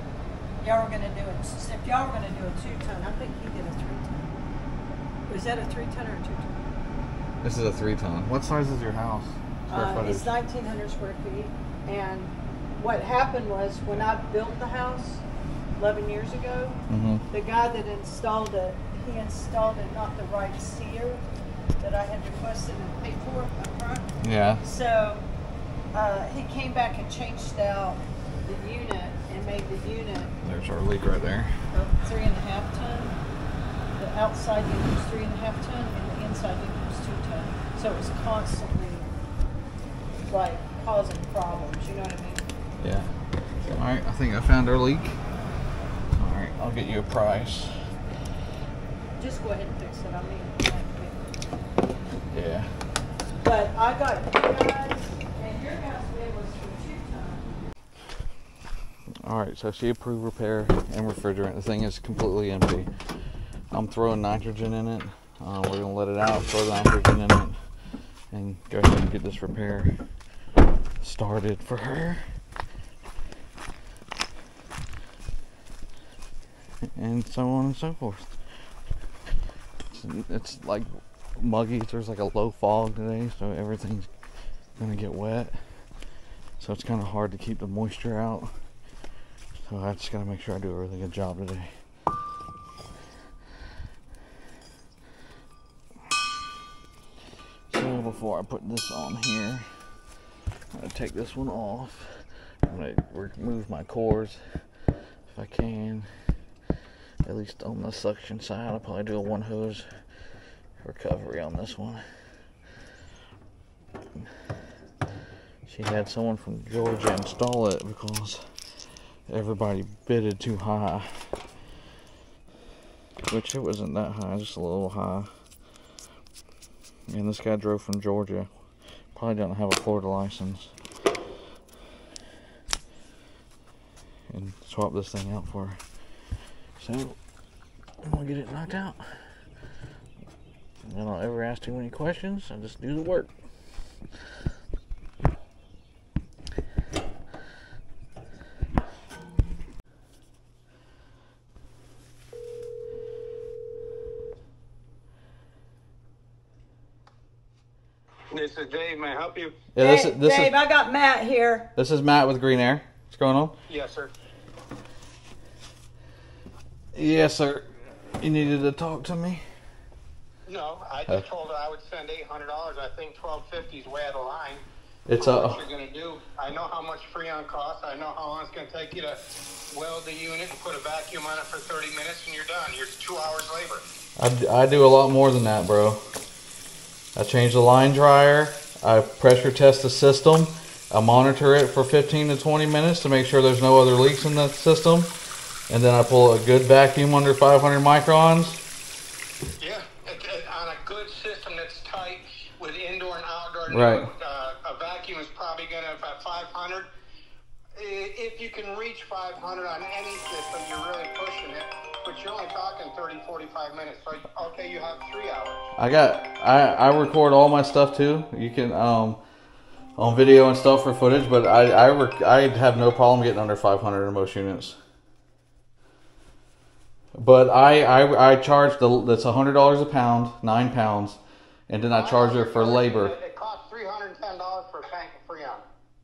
Y'all were gonna do it, if y'all were gonna do a two ton, I think he did a three ton. Was that a three ton or a two ton? This is a three ton. What size is your house? Uh, it's nineteen hundred square feet, and what happened was, when I built the house eleven years ago, mm-hmm. the guy that installed it, he installed it not the right sear that I had requested and paid for up front. Yeah. So, uh, he came back and changed out the unit and made the unit There's our leak right there. three and a half ton. The outside unit was three and a half ton, and the inside unit was two ton. So it was constantly like causing problems. You know what I mean? Yeah. All right. I think I found our leak. All right. I'll get you a price. Just go ahead and fix it. I mean, Yeah. but I got guys, and your guys' bid was All right, so she approved repair and refrigerant. The thing is completely empty. I'm throwing nitrogen in it. Uh, we're gonna let it out, throw the nitrogen in it, and go ahead and get this repair started for her. And so on and so forth. It's, it's like muggy. There's like a low fog today, so everything's gonna get wet. So it's kind of hard to keep the moisture out. So I just gotta make sure I do a really good job today. So before I put this on here, I'm gonna take this one off. I'm gonna remove my cores if I can. At least on the suction side, I'll probably do a one hose recovery on this one. She had someone from Georgia install it because everybody bidded too high. Which it wasn't that high, just a little high. And this guy drove from Georgia. Probably doesn't have a Florida license. And swap this thing out for her. So, I'm gonna get it knocked out. I don't ever ask too many questions, I just do the work. This is Dave. May I help you? Yeah, this Dave, is this Dave, is I got Matt here. this is Matt with Green Air. What's going on? Yes, sir. Yes, sir. You needed to talk to me. No, I Uh. just told her I would send eight hundred dollars. I think twelve fifty is way out of line. It's a what you're gonna do. I know how much Freon costs. I know how long it's gonna take you to weld the unit and put a vacuum on it for thirty minutes, and you're done. You're two hours labor. I, I do a lot more than that, bro. I change the line dryer. I pressure test the system. I monitor it for 15 to 20 minutes to make sure there's no other leaks in the system. And then I pull a good vacuum under 500 microns. Right. Uh, a vacuum is probably gonna at five hundred. If you can reach 500 on any system, you're really pushing it. But you're only talking 30, 45 minutes. So, okay, you have three hours. I got I, I record all my stuff too. You can um on video and stuff for footage, but I I, rec- I have no problem getting under 500 in most units. But I I, I charge the that's hundred dollars a pound, nine pounds, and then I charge her for labor. It, it costs $310 for a tank of Freon.